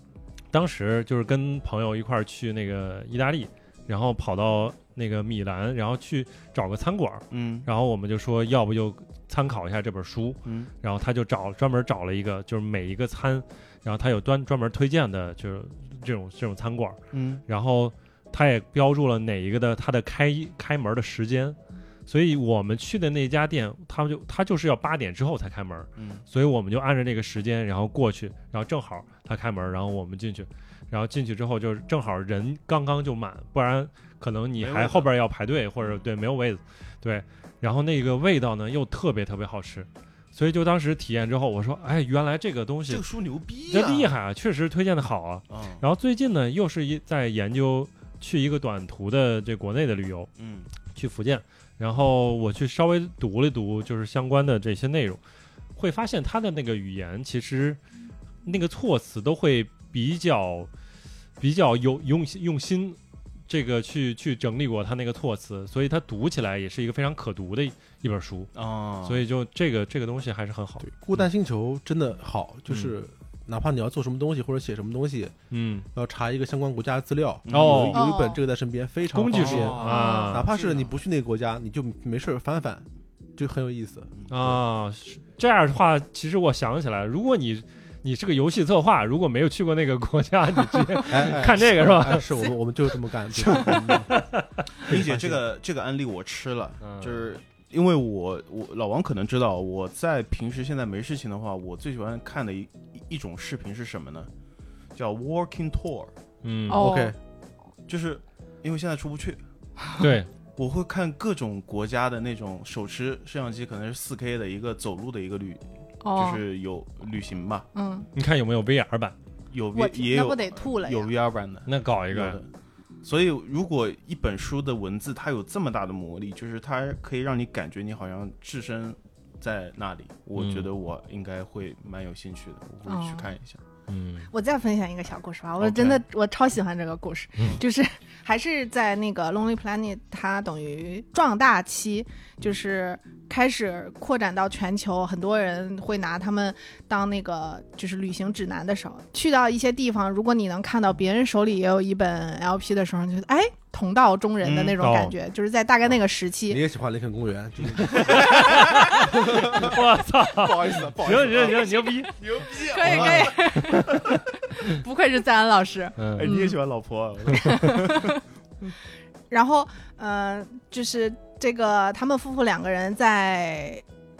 当时就是跟朋友一块儿去那个意大利，然后跑到那个米兰，然后去找个餐馆儿，嗯然后我们就说要不就参考一下这本书，嗯然后他就找专门找了一个就是每一个餐，然后他有专专门推荐的就是这种这种餐馆儿，嗯然后他也标注了哪一个的它的开开门的时间，所以我们去的那家店，他们就他就是要八点之后才开门。嗯所以我们就按照那个时间，然后过去，然后正好他开门，然后我们进去，然后进去之后就是正好人刚刚就满，不然可能你没位还子后边要排队，或者对没有位子，对，然后那个味道呢又特别特别好吃，所以就当时体验之后，我说，哎，原来这个东这西个书牛逼真呀，厉害啊，确实推荐的好啊。嗯然后最近呢，又是一在研究去一个短途的这国内的旅游，嗯去福建，然后我去稍微读了读，就是相关的这些内容，会发现他的那个语言其实那个措辞都会比较比较有用心用心，这个去去整理过他那个措辞，所以他读起来也是一个非常可读的一一本书，啊，嗯所以以就这个这个东西还是很好对，《孤单星球》真的好，就是哪怕你要做什么东西或者写什么东西，嗯，要查一个相关国家的资嗯料，哦有一本这个在身边非常工具方书便哦哪啊怕是你不去那个国家，你就没事儿翻翻，就很有意思。嗯啊，是这样的话，其实我想起来，如果你你是个游戏策划，如果没有去过那个国家，你直 接哎，看这个是吧？哎是我们我们就这 么干。对理解这个这个案例我吃了，嗯就是因为我我老王可能知道，我在平时现在没事情的话，我最喜欢看的一一一种视频是什么呢？叫 Walking Tour，嗯，哦 OK，就是因为现在出不去，对，我会看各种国家的那种手持摄像机，可能是四 K 的一个走路的一个旅，哦就是有旅行吧，嗯，你看有没有 VR 版？有我 V 天也那有不得吐了呀有 VR 版的，那搞一有个的。所以，如果一本书的文字它有这么大的魔力，就是它可以让你感觉你好像置身在那里，我嗯哦 觉得我应该会蛮有兴趣的，我会去看一下。嗯我再分享一个小故事吧，我 OK 真的我超喜欢这个故事，嗯就是还是在那个 Lonely Planet，它等于壮大期，就是开始扩展到全球，很多人会拿他们当那个就是旅行指南的时候，去到一些地方，如果你能看到别人手里也有一本 LP 的时候，你就觉得哎同道中人的那种嗯感哦觉，就是在大概那个时你期，也喜欢林肯公 园？就是我操，不好意思，不好意行思行啊，行，牛逼，牛逼啊！ 可以可以，不愧是赞恩老师。哎，嗯你也喜欢老婆？然后，呃，就是这个他们夫妇两个人在